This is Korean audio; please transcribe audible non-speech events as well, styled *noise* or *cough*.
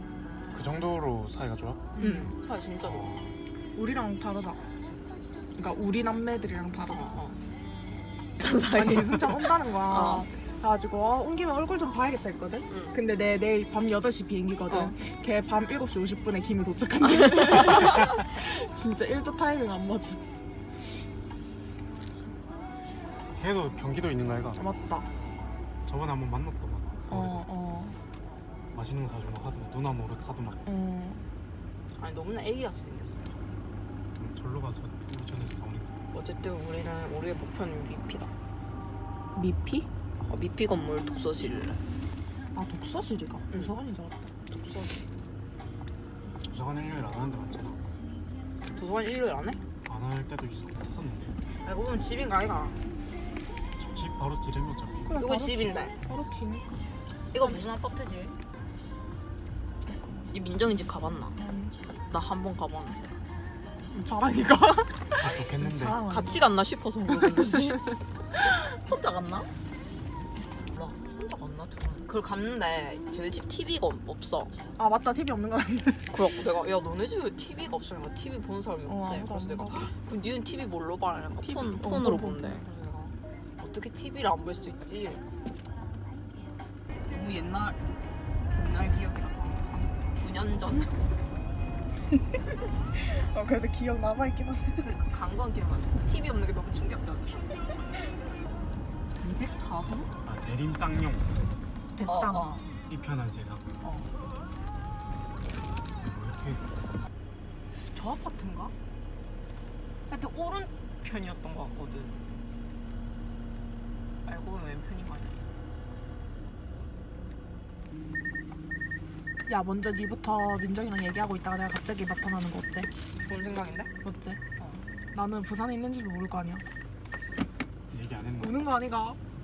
그 정도로 사이가 좋아? 응. 사이 진짜 좋아. 우리랑 다르다. 그러니까 우리 남매들이랑 다르다. 어, 어. 아니 순창 온다는 거야. 어. 그래가지고 어, 온 김에 얼굴 좀 봐야겠다 했거든? 응. 근데 내 내일 밤 8시 비행기거든. 어. 걔밤 7시 50분에 김에 도착한대 진짜 1도 타이밍 안 맞아. 걔도 경기도 있는 거 아이가? 아, 맞다. 저번에 한번 만났더만 서울에서. 어, 어, 맛있는 거 사주고 하더만 누나 노릇 하더만 어. 아니 너무나 애기같이 생겼어. 음, 절로 가서 우전에서 나오는 거 어쨌든 우리는 우리의 목표는 미피다. 미피? 어, 미피 건물 독서실이래 아 독서실이가? 도서관인 줄 알았다. 독서실. 도서관 일요일 안 하는데 많잖아. 도서관 일요일 안 해? 안 할 때도 있어 했었는데. 알고 보면 집인가 아이가? 집, 집 바로 뒤래면 어차피 그래, 이거 바로- 집인데. 바로 기니까 이거 무슨 아파트지? 이 민정이 집 가봤나? 나 한 번 가봤는데 자랑이가? 다 좋겠는데. 같이 갔나 싶어서 물어본 거지. *laughs* 혼자 갔나? 몰라 혼자 갔나? 둘은 그걸 갔는데 쟤네 집 TV가 없어. 아 맞다. TV 없는 거 같네. *laughs* 그래갖고 내가 야 너네 집에 TV가 없으니까 TV 보는 사람이 어 없대. 아무도 그래서 안 내가 가. 그럼 니는 TV 뭘로 봐? 이러니까 TV, 폰, 어, 폰으로 폰, 폰, 본대. 폰. 그래서 내가 어떻게 TV를 안 볼 수 있지? 너무 옛날 옛날 기억이라서. 한 9년 전. *laughs* 어, 그래도 기억 남아 있긴 하네. 간건 기억나 TV 없는 게 너무 충격적이야 204동? 아 대림 쌍용 대쌍 어, 어, 이 편한 세상 어. 뭐 이렇게 저 아파트인가? 하여튼 오른편이었던 것 같거든 알고 보면 왼편인 거 아니야? 야 먼저 니부터 민정이랑 얘기하고 있다가 내가 갑자기 나타나는 거 어때? 좋은 생각인데? 어째? 어. 나는 부산에 있는지도 모를 거 아니야 얘기 안 했나? 우는 거 아니가?